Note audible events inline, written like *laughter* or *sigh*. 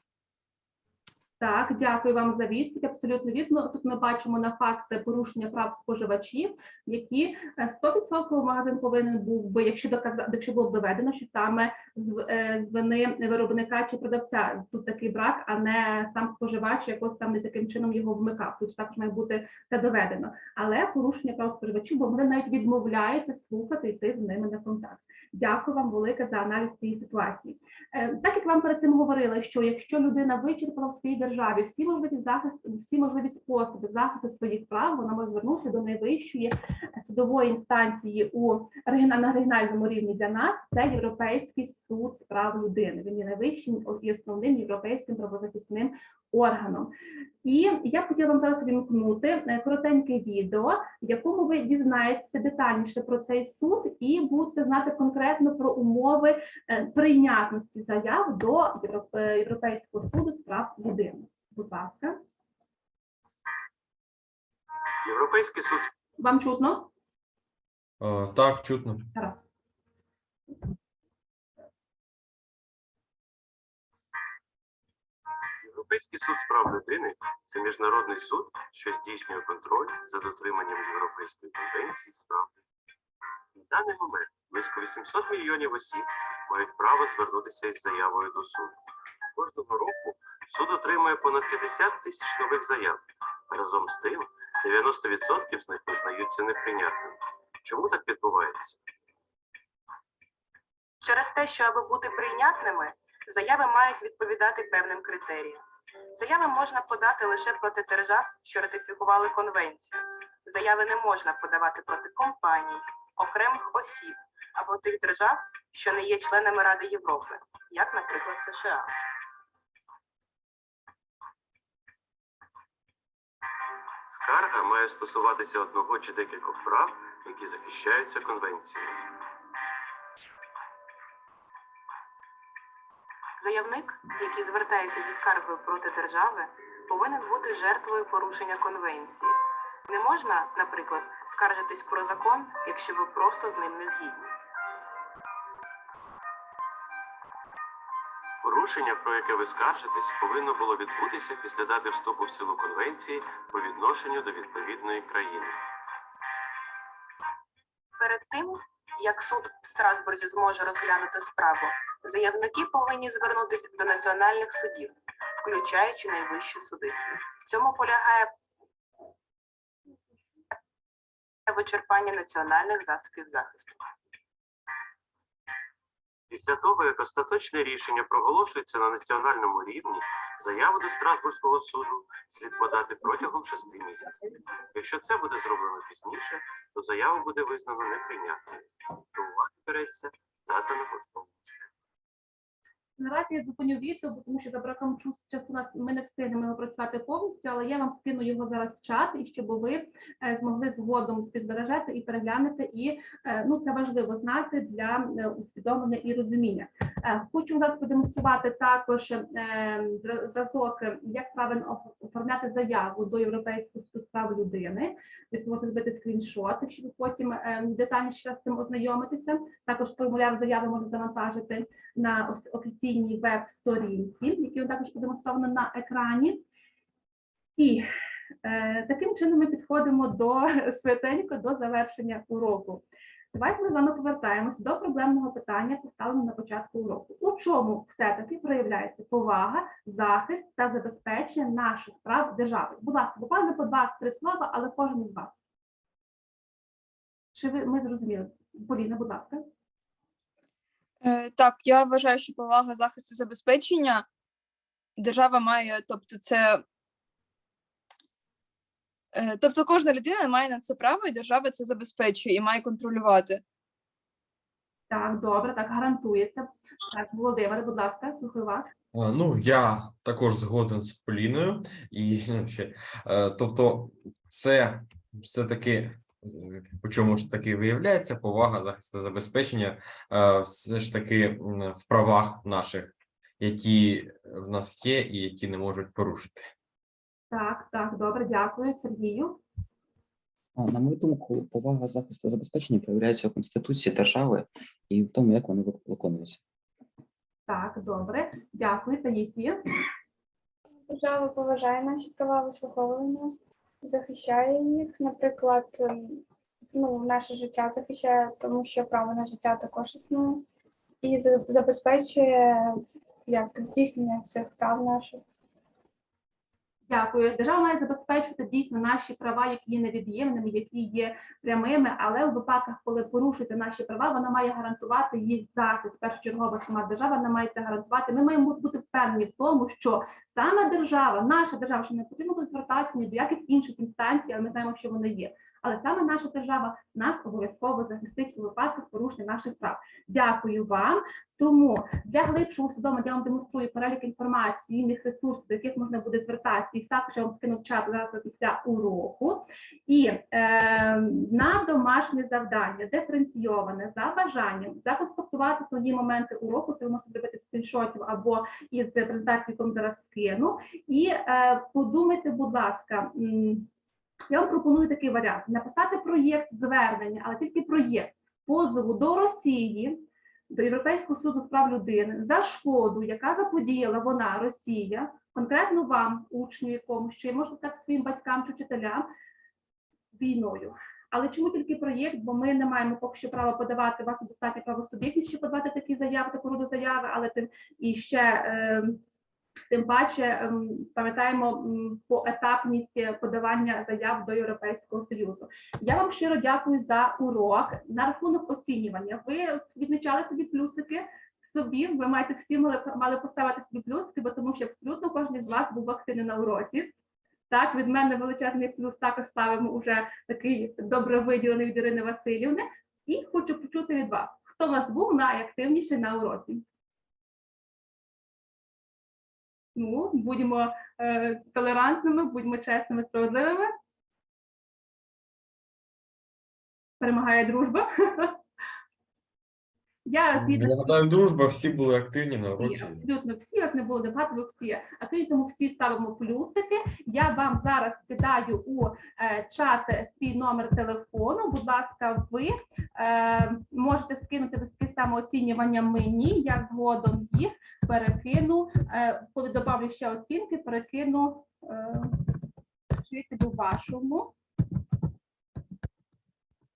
Так, дякую вам за відповідь. Абсолютно вірно. Тут ми бачимо на факт порушення прав споживачів, які е, 100% магазин повинен був би, якщо доказати, якщо було б доведено, що саме з, е, вини виробника чи продавця тут такий брак, а не сам споживач якось там не таким чином його вмикав. Тут також має бути це доведено. Але порушення прав споживачів, бо вони навіть відмовляються слухати йти з ними на контакт. Дякую вам велике за аналіз цієї ситуації. Е, Так як вам перед цим говорила, що якщо людина вичерпала в своїй державі всі можливі захист, всі можливі способи захисту своїх прав, вона може звернутися до найвищої судової інстанції у на регіональному рівні для нас. Це Європейський суд з прав людини. Він є найвищим і основним європейським правозахисним органом. І я хотіла вам зараз вімкнути е, коротеньке відео, в якому ви дізнаєтеся детальніше про цей суд і будете знати конкретно про умови е, прийнятності заяв до е, Європейського суду з прав людини. Будь ласка, Європейський суд вам чутно? Е, Так, чутно. Гаразд. Європейський суд з прав людини це міжнародний суд, що здійснює контроль за дотриманням Європейської конвенції з прав. людини. На даний момент близько 800 мільйонів осіб мають право звернутися із заявою до суду. Кожного року суд отримує понад 50 тисяч нових заяв. Разом з тим, 90% з них визнаються неприйнятними. Чому так відбувається? Через те, що аби бути прийнятними, заяви мають відповідати певним критеріям. Заяви можна подати лише проти держав, що ратифікували конвенцію. Заяви не можна подавати проти компаній, окремих осіб або тих держав, що не є членами Ради Європи, як, наприклад, США. Скарга має стосуватися одного чи декількох прав, які захищаються конвенцією. Заявник, який звертається зі скаргою проти держави, повинен бути жертвою порушення конвенції. Не можна, наприклад, скаржитись про закон, якщо ви просто з ним не згідні. Порушення, про яке ви скаржитесь, повинно було відбутися після дати вступу в силу конвенції по відношенню до відповідної країни. Перед тим, як суд в Страсбурзі зможе розглянути справу, заявники повинні звернутися до національних судів, включаючи найвищі суди. В цьому полягає вичерпання національних засобів захисту. Після того, як остаточне рішення проголошується на національному рівні, заяву до Страсбурзького суду слід подати протягом шести місяців. Якщо це буде зроблено пізніше, то заяву буде визнано неприйнятною. До уваги береться дата на поштовому шляху. Наразі я зупиню відео, тому що за браком часу нас ми не встигнемо працювати повністю, але я вам скину його зараз в чат, і щоб ви е, змогли згодом співбережете і переглянути. І е, ну це важливо знати для е, усвідомлення і розуміння. Хочу зараз продемонструвати також зразок, як правильно оформляти заяву до Європейського з людини. Тобто можна зробити скріншот, щоб потім детальніше з цим ознайомитися. Також формуляр заяви можна завантажити на ос- офіційній веб-сторінці, які також продемонстровано на екрані. І е, таким чином ми підходимо до швиденько до завершення уроку. Давайте ми з вами повертаємося до проблемного питання, поставленого на початку уроку. У чому все-таки проявляється повага, захист та забезпечення наших прав держави? Будь ласка, буквально по два-три слова, але кожен із вас. Чи ви ми зрозуміли? Поліна, будь ласка. Е, Так, я вважаю, що повага захисту забезпечення держава має, тобто це. е, Тобто кожна людина має на це право, і держава це забезпечує і має контролювати. Так, добре, так гарантується. Так, Володимире, будь ласка, слухаю вас. Ну, я також згоден з Поліною, і ну, ще, е, тобто, це все-таки е, по чому ж таки виявляється повага захисту забезпечення, е, все ж таки в правах наших, які в нас є і які не можуть порушити. Так, так, добре, дякую, Сергію. На мою думку, повага захисту забезпечення проявляється у Конституції держави і в тому, як вони виконуються. Так, добре, дякую, Таїсія. Держава поважає наші права, вислуховує нас, захищає їх. Наприклад, ем, ну, наше життя захищає, тому що право на життя також існує, і забезпечує як здійснення цих прав наших. Дякую. Держава має забезпечувати дійсно наші права, які є невід'ємними, які є прямими, але у випадках, коли порушуються наші права, вона має гарантувати їх захист. Першочергова сама держава вона має це гарантувати. Ми маємо бути впевнені в тому, що саме держава, наша держава, що не потрібно звертатися ні до яких інших інстанцій, але ми знаємо, що вони є. Але саме наша держава нас обов'язково захистить у випадках порушення наших прав. Дякую вам. Тому для глибшого усвідомлення я вам демонструю перелік інформації, вільних ресурсів, до яких можна буде звертатися. Їх також я вам скину в чат зараз після уроку. І е, на домашнє завдання диференційоване за бажанням законспектувати основні моменти уроку. Це ви можете зробити з скріншотів або із презентації, яку зараз скину. І е, подумайте, будь ласка. Я вам пропоную такий варіант: написати проєкт звернення, але тільки проєкт позову до Росії, до Європейського суду з прав людини за шкоду, яка заподіяла вона, Росія, конкретно вам, учню якомусь, чи можна так своїм батькам чи вчителям війною. Але чому тільки проєкт? Бо ми не маємо поки що права подавати вас достатньо правосуб'єктність, щоб подавати такі заяви, таку роду заяви, але тим і ще. Е, Тим паче ем, пам'ятаємо поетапність подавання заяв до Європейського союзу. Я вам щиро дякую за урок. На рахунок оцінювання. Ви відмічали собі плюсики собі. Ви маєте всі мали, мали поставити собі плюсики, бо тому що абсолютно кожен з вас був активний на уроці. Так, від мене величезний плюс також ставимо уже такий добре виділений від Ірини Васильівни. І хочу почути від вас, хто у вас був найактивніший на уроці. Ну, будемо е, толерантними, будьмо чесними, справедливими. Перемагає дружба. *laughs* Я згідна Я гадаю, дружба, всі були активні на уроці. абсолютно всі, як не було ви всі. А крім тому всі ставимо плюсики. Я вам зараз скидаю у е, чат свій номер телефону. Будь ласка, ви е, можете скинути листки самооцінювання мені. Я згодом їх перекину. Е, коли добавлю ще оцінки, перекину е, вчителю вашому.